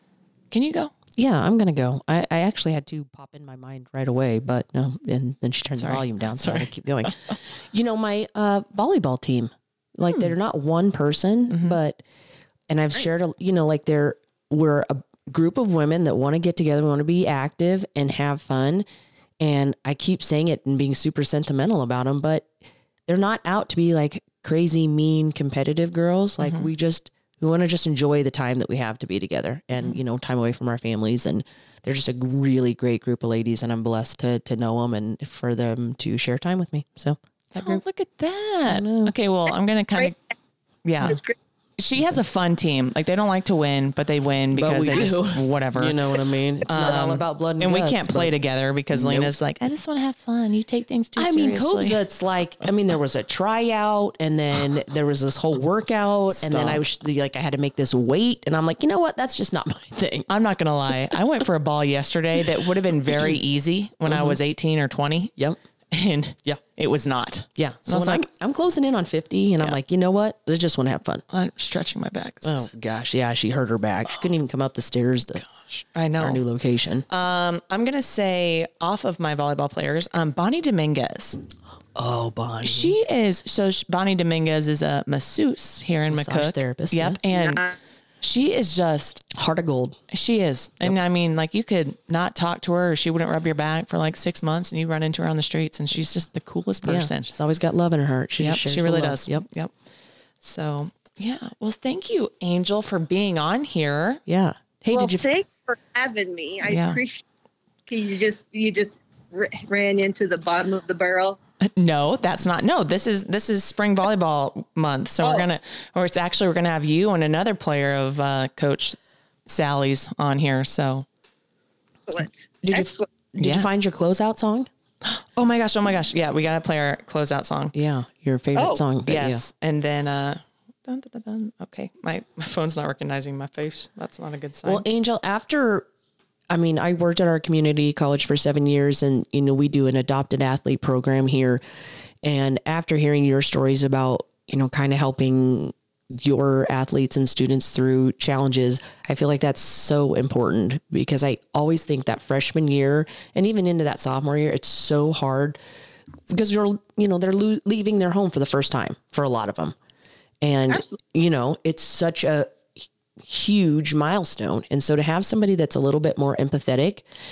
Can you go? yeah, I'm gonna go. I, I actually had two pop in my mind right away, but no. And then she turned Sorry. the volume down, so I had to keep going. you know, my uh, volleyball team. Like they're Hmm. not one person, Mm-hmm. but and I've shared. A, you know, like they're we're a group of women that want to get together, want to be active and have fun. And I keep saying it and being super sentimental about them, but they're not out to be like crazy, mean, competitive girls. Like we just we want to just enjoy the time that we have to be together and you know time away from our families. And they're just a g- really great group of ladies, and I'm blessed to to know them and for them to share time with me. So Oh, look at that. Okay, well, I'm gonna kind of. Yeah, It's great. she has a fun team. Like they don't like to win, but they win because we they do. just whatever. you know what I mean. It's not all Um, about blood and, and guts, we can't play but- together because Lena's like, I just want to have fun. You take things too I mean, seriously. Cobes, it's like, I mean, there was a tryout and then there was this whole workout. And then I was like, I had to make this weight. And I'm like, you know what? That's just not my thing. I'm not gonna lie. I went for a ball yesterday that would have been very easy when Mm-hmm. I was 18 or 20, Yep. and yeah, it was not. Yeah. So was when I'm, like- I'm closing in on 50 and I'm like, you know what? I just want to have fun. I'm stretching my back. Oh gosh. Yeah. She hurt her back. She couldn't even come up the stairs to I our new know. location. I'm gonna say off of my volleyball players, um, Bonnie Dominguez. oh, Bonnie. She is so sh- Bonnie Dominguez is a masseuse here in Massage McCook. therapist, Yep, and she is just Heart of gold. she is, and I mean, like you could not talk to her, or she wouldn't rub your back for like six months, and you run into her on the streets, and she's just the coolest Yeah. person. She's always got love in her heart. She Yep, just shares she the really love. does. Yep. yep. So yeah, well, thank you, Angel, for being on here. Yeah. Hey, Well, did you? thanks for having me. I Yeah. appreciate because you just you just r- ran into the bottom of the barrel. No, that's not. No, this is this is spring volleyball month, so Oh. we're gonna, or it's actually we're gonna have you and another player of uh, Coach Sally's on here. So Excellent. Did you- Excellent. Did Yeah. you find your closeout song? oh my gosh, oh my gosh, yeah, we gotta play our closeout song. Yeah, your favorite Oh, song. that you- Yes, and then uh, dun, dun, dun, dun. okay, my my phone's not recognizing my face. That's not a good sign. Well, Angel, after, I mean, I worked at our community college for seven years, and you know, we do an adopted athlete program here. And after hearing your stories about, you know, kind of helping your athletes and students through challenges, I feel like that's so important because I always think that freshman year and even into that sophomore year, it's so hard because you're, you know, they're lo- leaving their home for the first time for a lot of them. And, you know, it's such a, huge milestone. And so to have somebody that's a little bit more empathetic